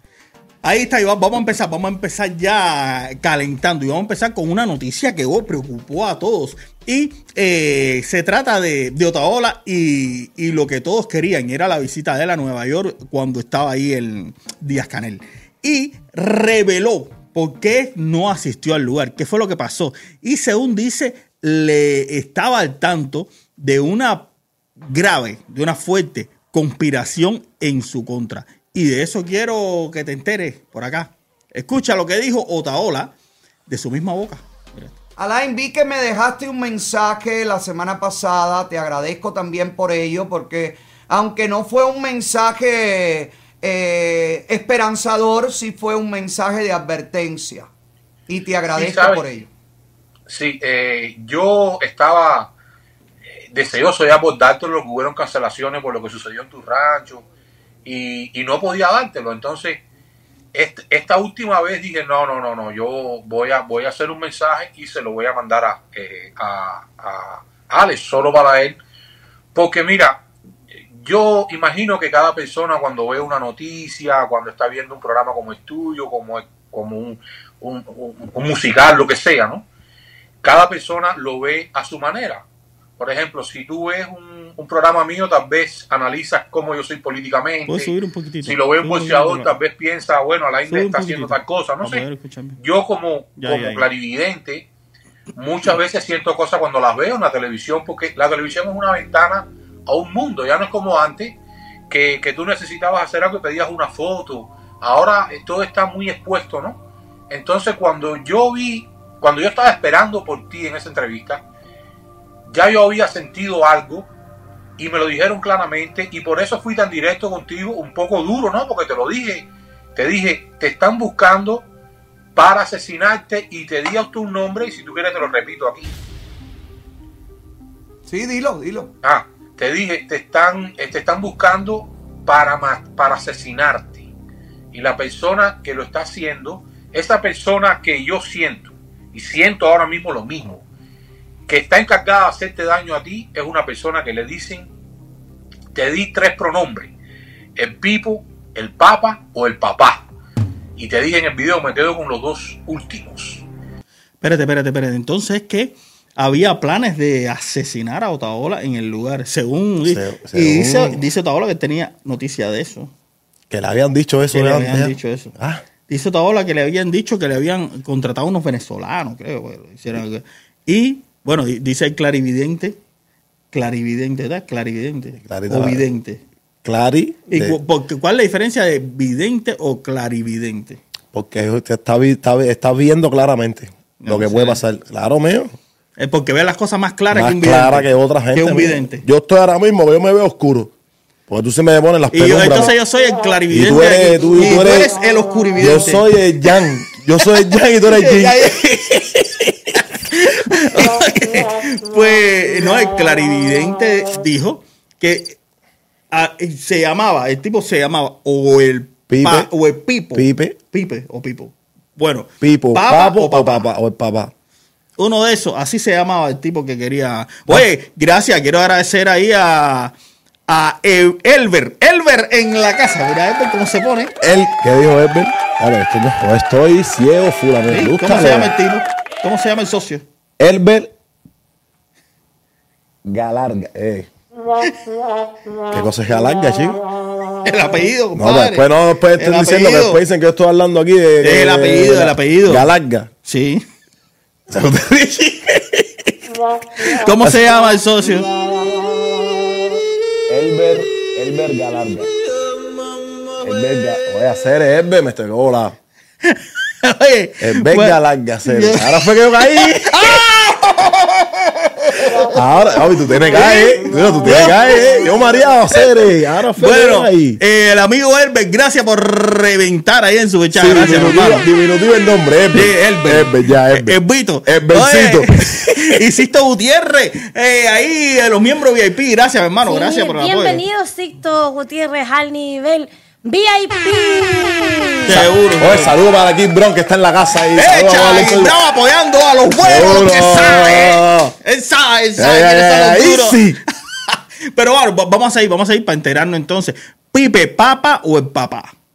Ahí está, va- vamos a empezar, vamos a empezar ya calentando y vamos a empezar con una noticia que oh, preocupó a todos. Y eh, se trata de, de Otaola y, y lo que todos querían, era la visita de él a Nueva York cuando estaba ahí el Díaz Canel. Y reveló por qué no asistió al lugar, qué fue lo que pasó. Y según dice, le estaba al tanto de una grave, de una fuerte conspiración en su contra. Y de eso quiero que te enteres por acá. Escucha lo que dijo Otaola de su misma boca. Alain, vi que me dejaste un mensaje la semana pasada, te agradezco también por ello, porque aunque no fue un mensaje eh, esperanzador, sí fue un mensaje de advertencia. Y te agradezco por ello. Sí, eh, yo estaba eh, deseoso ya por dártelo, que hubieron cancelaciones por lo que sucedió en tu rancho y, no podía dártelo. Entonces, est- esta última vez dije, no, no, no, no, yo voy a, voy a hacer un mensaje y se lo voy a mandar a, eh, a, a Alex, solo para él. Porque mira, yo imagino que cada persona cuando ve una noticia, cuando está viendo un programa como el tuyo, como, como un- un musical, lo que sea, ¿no? Cada persona lo ve a su manera. Por ejemplo, si tú ves un, un programa mío, tal vez analizas cómo yo soy políticamente. ¿Puedes subir un poquitito? Si lo ve un boxeador, tal vez piensa, bueno, Alain Sube un está haciendo tal cosa, no sé. Yo como, Ya, como ya, ya. clarividente, muchas veces siento cosas cuando las veo en la televisión, porque la televisión es una ventana a un mundo, ya no es como antes, que, que tú necesitabas hacer algo y pedías una foto. Ahora eh, todo está muy expuesto, ¿no? Entonces cuando yo vi, cuando yo estaba esperando por ti en esa entrevista, ya yo había sentido algo y me lo dijeron claramente y por eso fui tan directo contigo, un poco duro, ¿no? Porque te lo dije, te dije, te están buscando para asesinarte y te di a tu nombre y si tú quieres te lo repito aquí. Sí, dilo, dilo. Ah, te dije, te están, eh, te están buscando para, para asesinarte. Y la persona que lo está haciendo esa persona que yo siento, y siento ahora mismo lo mismo, que está encargada de hacerte daño a ti, es una persona que le dicen, te di tres pronombres, el pipo, el papa o el papá. Y te dije en el video, me quedo con los dos últimos. Espérate, espérate, espérate. Entonces que había planes de asesinar a Otaola en el lugar, según... Se- y dice, dice Otaola que tenía noticia de eso. Que le habían dicho eso. Que le habían ya. dicho eso. Ah, Dice Otaola que le habían dicho que le habían contratado unos venezolanos, creo. que lo hicieron. Y, bueno, di- dice el clarividente. Clarividente, ¿verdad? Clarividente. Clarito, o vidente. Clary. ¿Y de- porque ¿Cuál es la diferencia de vidente o clarividente? porque usted está, vi- está, vi- está viendo claramente No lo que puede pasar. Claro, mío. Es porque ve las cosas más claras Más que un vidente. clara que otra gente. Que un vidente. Yo estoy ahora mismo, yo me veo oscuro. Porque tú se me pones las Y yo, penumbras. entonces yo soy el Y clarividente. tú eres, tú, y tú eres, el oscurividente. Yo soy el Yang. Yo soy el Yang y tú eres el Yin. Pues, no, el clarividente dijo que ah, se llamaba, el tipo se llamaba o el Pipe. pa- o el pipo. Pipe. Pipe o pipo. Bueno, Pipo, papa papo o o papá. papá. O el papá. Uno de esos, así se llamaba el tipo que quería. Oye, gracias, quiero agradecer ahí a, a El- Elber. Elber en la casa. Mira, Elber cómo se pone. Él, ¿qué dijo Edwin? Claro, esto no, no estoy ciego, fula. Me ¿Sí? gusta. ¿Cómo se llama el tipo? ¿Cómo se llama el socio? Elber Galarga. Eh. ¿Qué cosa es Galarga, chico? El apellido, No, compadre. después no después El diciendo que apellido. después dicen que yo estoy hablando aquí de. de- El apellido, de- el apellido. Galarga. Sí. ¿Cómo se llama el socio? Elber, Elber Galarga. Elber Ga- Voy a hacer Elber, me estoy. Oye, Elber bueno, Galarga, Ahora fue que yo caí. Ahora, tú tienes que caer. Tú, tú tienes que caer. Yo mareado, hacer. Ahora Bueno, eh, el amigo Elber, gracias por reventar ahí en su chat. Sí, gracias, diminutivo, hermano. diminutivo el nombre. Sí, Elber. Elber, ya, Elber. Elbito. Elbercito. Oye, y Sisto Gutiérrez, eh, ahí eh, los miembros VIP, gracias hermano, Sí, gracias por el apoyo. Bienvenido, Sixto Gutiérrez, al nivel VIP. Seguro. Oye, saludos para Kim Brown que está en la casa ahí. Echa, a apoyando a los buenos que sabe. Él sabe, él sabe ay, son los ay, duros. sí. Pero bueno, va- vamos a ir, vamos a ir para enterarnos entonces. Pipe, papa o el papá.